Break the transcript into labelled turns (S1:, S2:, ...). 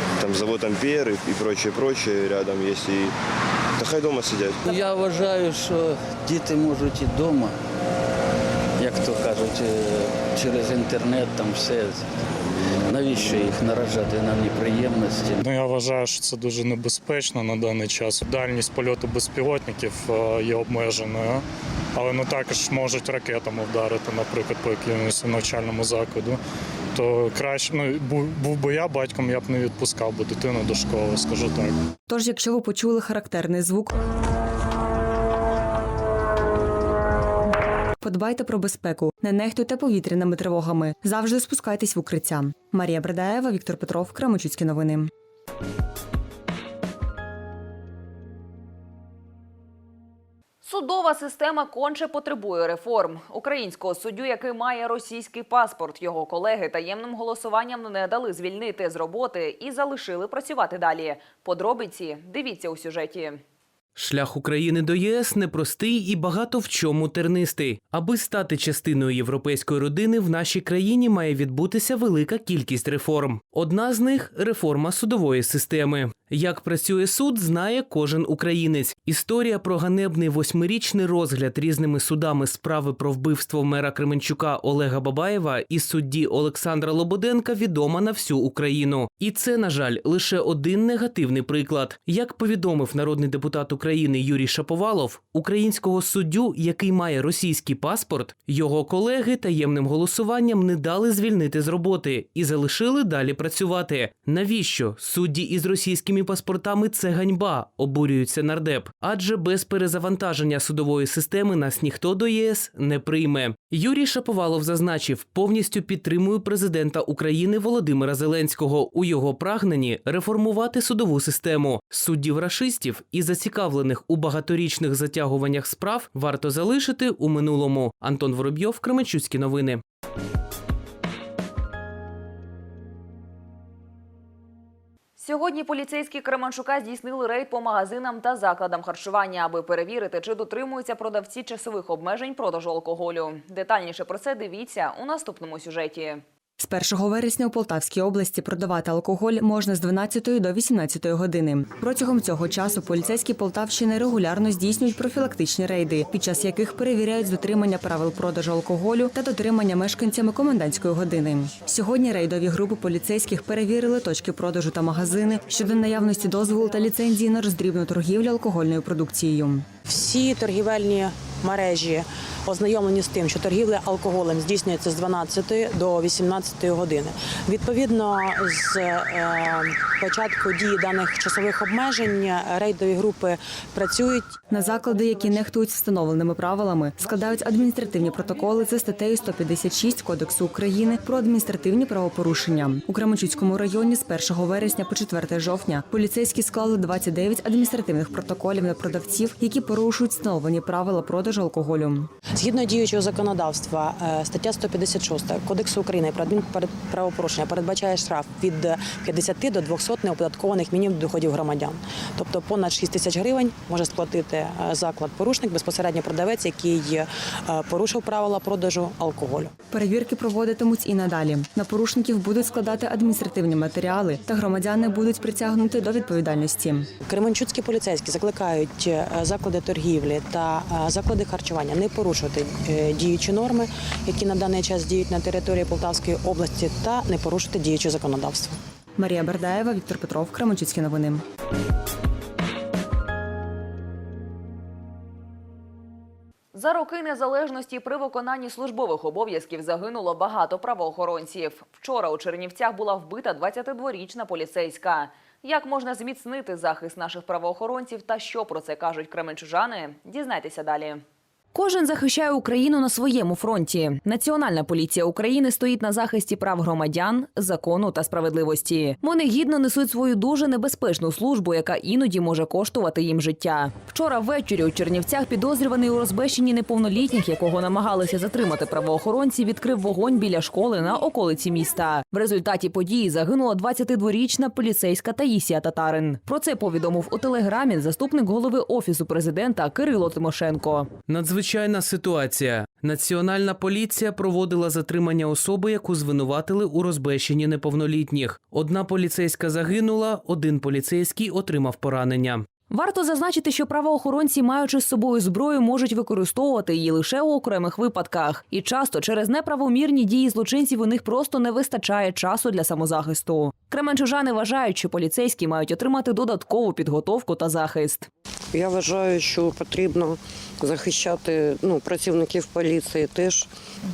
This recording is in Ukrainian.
S1: там завод Ампер і, і прочее, прочее рядом є. І... Та хай вдома сидять.
S2: Я вважаю, що діти можуть і вдома, як то кажуть, е, через інтернет там все. Навіщо їх наражати на неприємності?
S3: Ну, я вважаю, що це дуже небезпечно на даний час. Дальність польоту безпілотників е, є обмеженою, але ну також можуть ракетами вдарити, наприклад, по якомусь навчальному закладу. То краще, ну був, був би я батьком, я б не відпускав би дитину до школи, скажу так.
S4: Тож, якщо ви почули характерний звук, подбайте про безпеку, не нехтуйте повітряними тривогами. Завжди спускайтесь в укриття. Марія Бредаєва, Віктор Петров, Крамочуцькі новини.
S5: Судова система конче потребує реформ. Українського суддю, який має російський паспорт, його колеги таємним голосуванням не дали звільнити з роботи і залишили працювати далі. Подробиці дивіться у сюжеті.
S6: Шлях України до ЄС непростий і багато в чому тернистий. Аби стати частиною європейської родини, в нашій країні має відбутися велика кількість реформ. Одна з них реформа судової системи. Як працює суд, знає кожен українець. Історія про ганебний восьмирічний розгляд різними судами справи про вбивство мера Кременчука Олега Бабаєва і судді Олександра Лободенка відома на всю Україну. І це, на жаль, лише один негативний приклад. Як повідомив народний депутат України Юрій Шаповалов, українського суддю, який має російський паспорт, його колеги таємним голосуванням не дали звільнити з роботи і залишили далі працювати. Навіщо судді із російськими паспортами це ганьба? Обурюється нардеп. Адже без перезавантаження судової системи нас ніхто до ЄС не прийме. Юрій Шаповалов зазначив, повністю підтримує президента України Володимира Зеленського у його прагненні реформувати судову систему. Суддів рашистів і зацікавлених у багаторічних затягуваннях справ варто залишити у минулому. Антон Воробйов, Кременчуцькі новини.
S5: Сьогодні поліцейські Кременчука здійснили рейд по магазинам та закладам харчування, аби перевірити, чи дотримуються продавці часових обмежень продажу алкоголю. Детальніше про це дивіться у наступному сюжеті.
S4: З 1 вересня у Полтавській області продавати алкоголь можна з 12 до 18 години. Протягом цього часу поліцейські Полтавщини регулярно здійснюють профілактичні рейди, під час яких перевіряють дотримання правил продажу алкоголю та дотримання мешканцями комендантської години. Сьогодні рейдові групи поліцейських перевірили точки продажу та магазини щодо наявності дозволу та ліцензії на роздрібну торгівлю алкогольною продукцією.
S7: Всі торгівельні мережі ознайомлені з тим, що торгівля алкоголем здійснюється з 12 до 18 години. Відповідно, з е, початку дії даних часових обмежень рейдові групи працюють.
S4: На заклади, які нехтують встановленими правилами, складають адміністративні протоколи за статтею 156 Кодексу України про адміністративні правопорушення. У Кременчуцькому районі з 1 вересня по 4 жовтня поліцейські склали 29 адміністративних протоколів на продавців, які порушують встановлені правила продажу алкоголю.
S7: Згідно діючого законодавства, е, стаття 156 Кодексу України про адмінправопорушення передбачає штраф від 50 до 200 неоподаткованих мінімум доходів громадян. Тобто понад 6 тисяч гривень може сплатити е, заклад порушник, безпосередньо продавець, який е, порушив правила продажу алкоголю.
S4: Перевірки проводитимуть і надалі. На порушників будуть складати адміністративні матеріали, та громадяни будуть притягнуті до відповідальності.
S7: Кременчуцькі поліцейські закликають заклади торгівлі та е, заклади харчування не порушувати е, діючі норми, які на даний час діють на території Полтавської області, та не порушити діюче законодавство.
S4: Марія Бердаєва, Віктор Петров, Кременчуцькі новини.
S5: За роки незалежності при виконанні службових обов'язків загинуло багато правоохоронців. Вчора у Чернівцях була вбита 22-річна поліцейська. Як можна зміцнити захист наших правоохоронців та що про це кажуть кременчужани? Дізнайтеся далі. Кожен захищає Україну на своєму фронті. Національна поліція України стоїть на захисті прав громадян, закону та справедливості. Вони гідно несуть свою дуже небезпечну службу, яка іноді може коштувати їм життя. Вчора ввечері у Чернівцях підозрюваний у розбещенні неповнолітніх, якого намагалися затримати правоохоронці, відкрив вогонь біля школи на околиці міста. В результаті події загинула 22-річна поліцейська Таїсія Татарин. Про це повідомив у телеграмі заступник голови офісу президента Кирило Тимошенко.
S6: Надзвичайна ситуація. Національна поліція проводила затримання особи, яку звинуватили у розбещенні неповнолітніх. Одна поліцейська загинула, один поліцейський отримав поранення.
S5: Варто зазначити, що правоохоронці, маючи з собою зброю, можуть використовувати її лише у окремих випадках, і часто через неправомірні дії злочинців у них просто не вистачає часу для самозахисту. Кременчужани вважають, що поліцейські мають отримати додаткову підготовку та захист.
S8: Я вважаю, що потрібно захищати ну, працівників поліції теж.